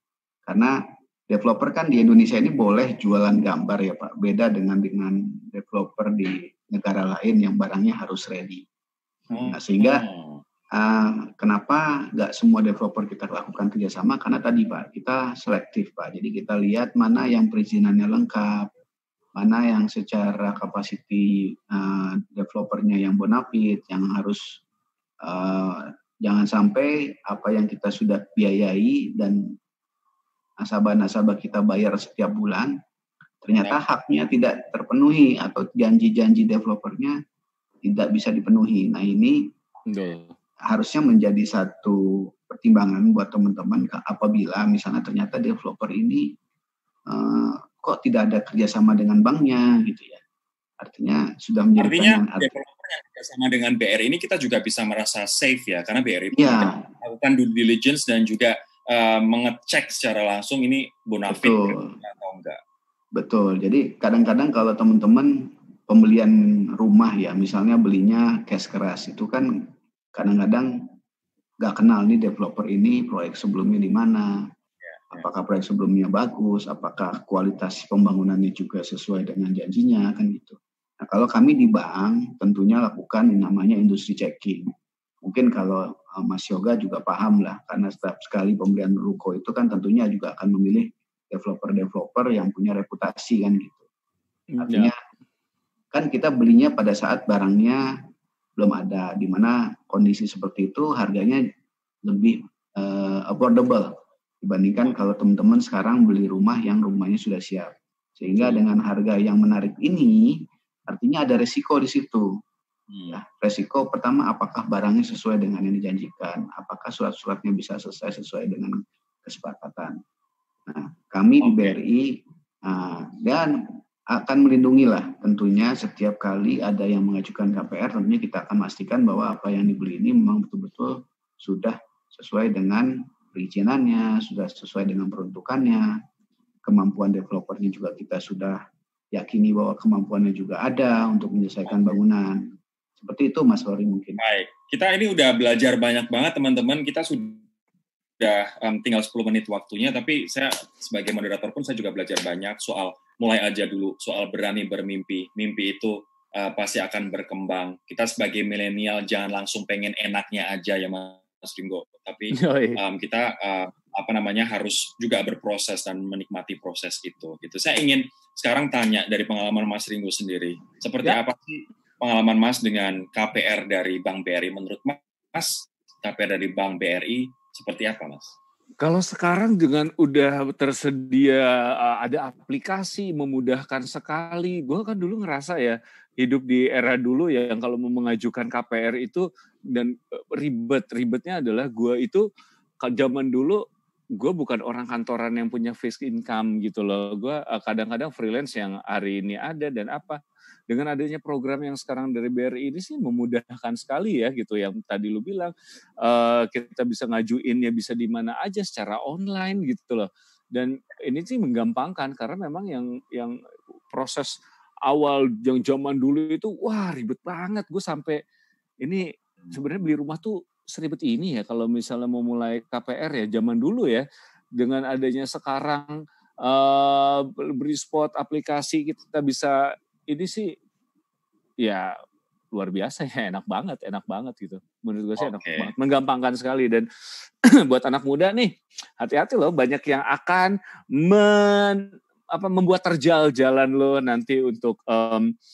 Karena developer kan di Indonesia ini boleh jualan gambar ya Pak. Beda dengan dengan developer di negara lain yang barangnya harus ready. Hmm. Nah, sehingga uh, kenapa nggak semua developer kita lakukan kerjasama? Karena tadi Pak kita selektif Pak. Jadi kita lihat mana yang perizinannya lengkap, mana yang secara kapasiti uh, developernya yang bonafit, yang harus uh, jangan sampai apa yang kita sudah biayai dan nasabah-nasabah kita bayar setiap bulan, ternyata ya. haknya tidak terpenuhi atau janji-janji developernya tidak bisa dipenuhi. Nah ini Betul. harusnya menjadi satu pertimbangan buat teman-teman apabila misalnya ternyata developer ini uh, kok tidak ada kerjasama dengan banknya gitu ya. Artinya sudah menjadi Artinya developer yang kerjasama dengan BRI ini kita juga bisa merasa safe ya karena BRI ya. melakukan due diligence dan juga uh, mengecek secara langsung ini bonafit Betul. atau enggak. Betul. Jadi kadang-kadang kalau teman-teman pembelian rumah ya, misalnya belinya cash keras itu kan kadang-kadang nggak kenal nih developer ini proyek sebelumnya di mana, ya, ya. apakah proyek sebelumnya bagus, apakah kualitas pembangunannya juga sesuai dengan janjinya kan gitu. Nah kalau kami di bank tentunya lakukan yang namanya industri checking. Mungkin kalau uh, Mas Yoga juga paham lah, karena setiap sekali pembelian ruko itu kan tentunya juga akan memilih developer-developer yang punya reputasi kan gitu. Hmm, Artinya ya. kan kita belinya pada saat barangnya belum ada, di mana kondisi seperti itu harganya lebih uh, affordable dibandingkan kalau teman-teman sekarang beli rumah yang rumahnya sudah siap. Sehingga hmm. dengan harga yang menarik ini, artinya ada resiko di situ. Ya, resiko pertama apakah barangnya sesuai dengan yang dijanjikan, apakah surat-suratnya bisa selesai sesuai dengan kesepakatan. Nah, kami di BRI uh, ah, dan akan melindungi lah tentunya setiap kali ada yang mengajukan KPR tentunya kita akan memastikan bahwa apa yang dibeli ini memang betul-betul sudah sesuai dengan perizinannya, sudah sesuai dengan peruntukannya, kemampuan developernya juga kita sudah yakini bahwa kemampuannya juga ada untuk menyelesaikan bangunan. Seperti itu Mas Rory mungkin. Baik, kita ini udah belajar banyak banget teman-teman. Kita sudah um, tinggal 10 menit waktunya, tapi saya sebagai moderator pun saya juga belajar banyak soal mulai aja dulu, soal berani bermimpi. Mimpi itu uh, pasti akan berkembang. Kita sebagai milenial jangan langsung pengen enaknya aja ya Mas Ringo, tapi um, kita uh, apa namanya harus juga berproses dan menikmati proses itu. Gitu. Saya ingin sekarang tanya dari pengalaman Mas Ringo sendiri, seperti ya. apa sih pengalaman Mas dengan KPR dari Bank BRI? Menurut Mas, KPR dari Bank BRI seperti apa, Mas? Kalau sekarang dengan udah tersedia uh, ada aplikasi memudahkan sekali. Gue kan dulu ngerasa ya hidup di era dulu ya yang kalau mau mengajukan KPR itu dan uh, ribet ribetnya adalah gue itu zaman dulu gue bukan orang kantoran yang punya fixed income gitu loh. Gue uh, kadang-kadang freelance yang hari ini ada dan apa. Dengan adanya program yang sekarang dari BRI ini sih memudahkan sekali ya gitu. Yang tadi lu bilang uh, kita bisa ngajuin ya bisa di mana aja secara online gitu loh. Dan ini sih menggampangkan karena memang yang yang proses awal yang zaman dulu itu wah ribet banget. Gue sampai ini sebenarnya beli rumah tuh seribet ini ya kalau misalnya mau mulai KPR ya zaman dulu ya dengan adanya sekarang uh, beri spot aplikasi kita bisa ini sih ya luar biasa ya enak banget enak banget gitu. Menurut gue sih okay. enak banget menggampangkan sekali. Dan buat anak muda nih hati-hati loh banyak yang akan men apa membuat terjal jalan lo nanti untuk um,